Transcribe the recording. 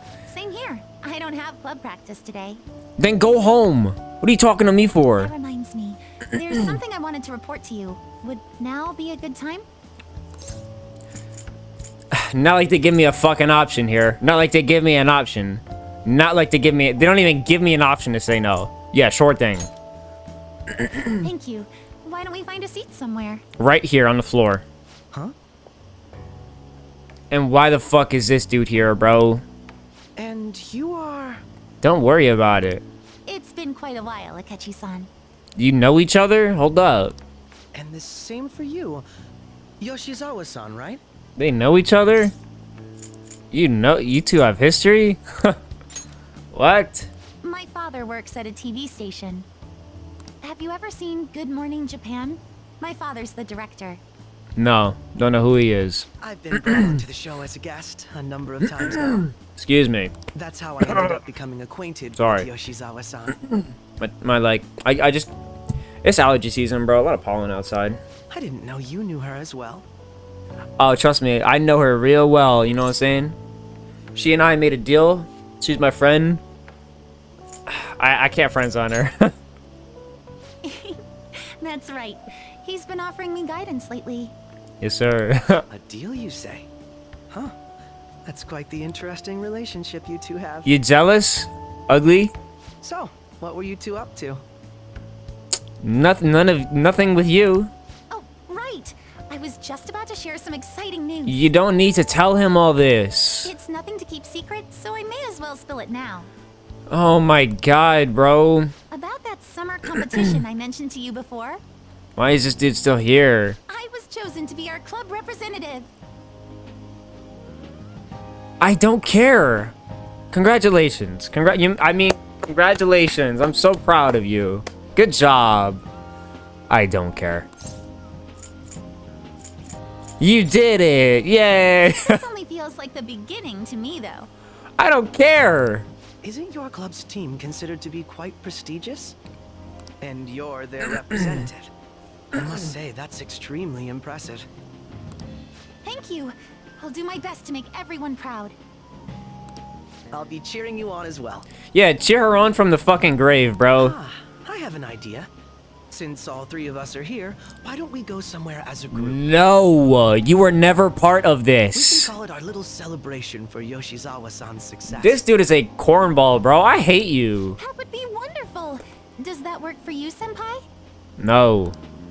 Same here. I don't have club practice today. Then go home. What are you talking to me for? That reminds me. There's something I wanted to report to you. Would now be a good time? Not like they give me a fucking option here. Not like they give me an option. Not like they give me. They don't even give me an option to say no. Yeah, sure thing. Thank you. Why don't we find a seat somewhere? Right here on the floor. Huh? And why the fuck is this dude here, bro? And you are. Don't worry about it. It's been quite a while, Akechi-san. You know each other? Hold up. And the same for you. Yoshizawa san, right? They know each other? You know, you two have history? what? My father works at a TV station. Have you ever seen Good Morning Japan? My father's the director. No, don't know who he is. I've been brought onto the show as a guest a number of times now. Excuse me. That's how I ended up becoming acquainted Sorry. with Yoshizawa san. My, my like, I, I just, it's allergy season, bro. A lot of pollen outside. I didn't know you knew her as well. Oh, trust me, I know her real well. You know what I'm saying? She and I made a deal. She's my friend. I, I can't friends on her. That's right. He's been offering me guidance lately. yes, sir. A deal, you say? Huh. That's quite the interesting relationship you two have. you jealous? Ugly? So, what were you two up to? Nothing. None of nothing with you. Just about to share some exciting news. You don't need to tell him all this. It's nothing to keep secret, so I may as well spill it now. Oh my god, bro. About that summer competition I mentioned to you before, Why is this dude still here? I was chosen to be our club representative. I don't care. Congratulations. Congrat. You, I mean, congratulations. I'm so proud of you. Good job. I don't care. You did it. Yay. This only feels like the beginning to me, though. I don't care. Isn't your club's team considered to be quite prestigious? And you're their representative. I must say, that's extremely impressive. Thank you. I'll do my best to make everyone proud. I'll be cheering you on as well. Yeah, cheer her on from the fucking grave, bro. Ah, I have an idea. Since all three of us are here, why don't we go somewhere as a group? No, uh, you were never part of this. We this. can call it our little celebration for Yoshizawa-san's success. This dude is a cornball, bro. I hate you. That would be wonderful. Does that work for you, Senpai? No.